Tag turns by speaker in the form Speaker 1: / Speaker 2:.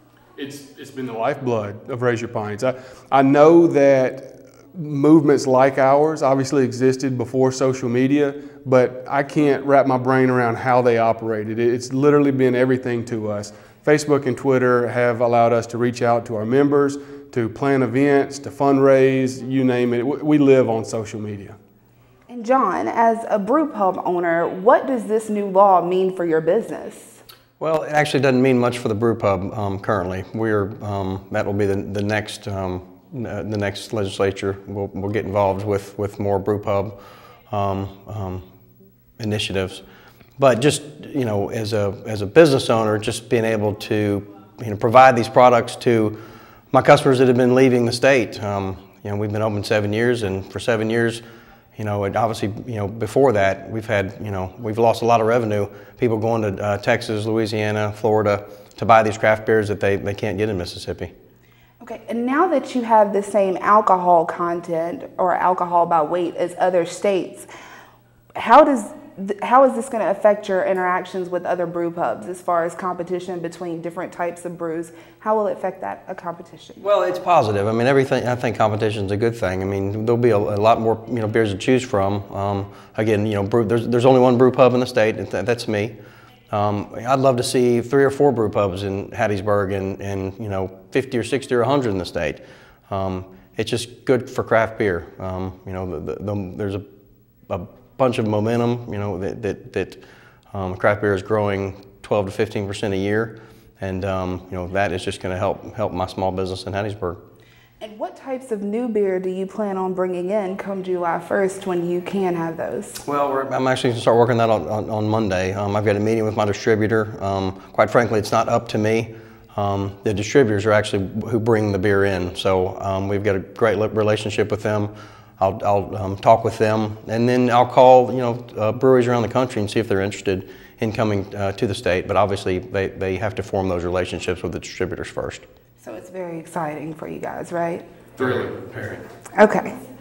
Speaker 1: It's, it's been the lifeblood of Raise Your Pints. I, I know that movements like ours obviously existed before social media, but I can't wrap my brain around how they operated. It's literally been everything to us. Facebook and Twitter have allowed us to reach out to our members, to plan events, to fundraise, you name it. We live on social media.
Speaker 2: And John, as a brew pub owner, what does this new law mean for your business?
Speaker 3: Well, it actually doesn't mean much for the brew pub um, currently. We're um, that will be the, the next um, the next legislature will, will get involved with, with more brewpub um, um, initiatives. But just, you know, as a, as a business owner, just being able to, you know, provide these products to my customers that have been leaving the state. Um, you know, we've been open seven years, and for seven years, you know, obviously, you know, before that, we've had, you know, we've lost a lot of revenue. People going to uh, Texas, Louisiana, Florida to buy these craft beers that they, they can't get in Mississippi.
Speaker 2: Okay, and now that you have the same alcohol content or alcohol by weight as other states, how does how is this going to affect your interactions with other brew pubs as far as competition between different types of brews? How will it affect that a competition?
Speaker 3: Well, it's positive. I mean, everything. I think competition is a good thing. I mean, there'll be a, a lot more you know beers to choose from. Um, again, you know, brew, there's there's only one brew pub in the state, and th that's me. Um, I'd love to see three or four brew pubs in Hattiesburg and, and you know 50 or 60 or 100 in the state. Um, it's just good for craft beer. Um, you know, the, the, the, there's a, a, bunch of momentum. You know that that, that um, craft beer is growing 12 to 15 percent a year, and um, you know that is just going to help help my small business in Hattiesburg.
Speaker 2: And what types of new beer do you plan on bringing in come July 1st when you can have those?
Speaker 3: Well, I'm actually going to start working that on, on, on Monday. Um, I've got a meeting with my distributor. Um, quite frankly, it's not up to me. Um, the distributors are actually who bring the beer in. So um, we've got a great relationship with them. I'll, I'll um, talk with them, and then I'll call you know uh, breweries around the country and see if they're interested in coming uh, to the state. But obviously, they, they have to form those relationships with the distributors first.
Speaker 2: So it's very exciting for you guys, right?
Speaker 3: Thrilling, very.
Speaker 2: Okay.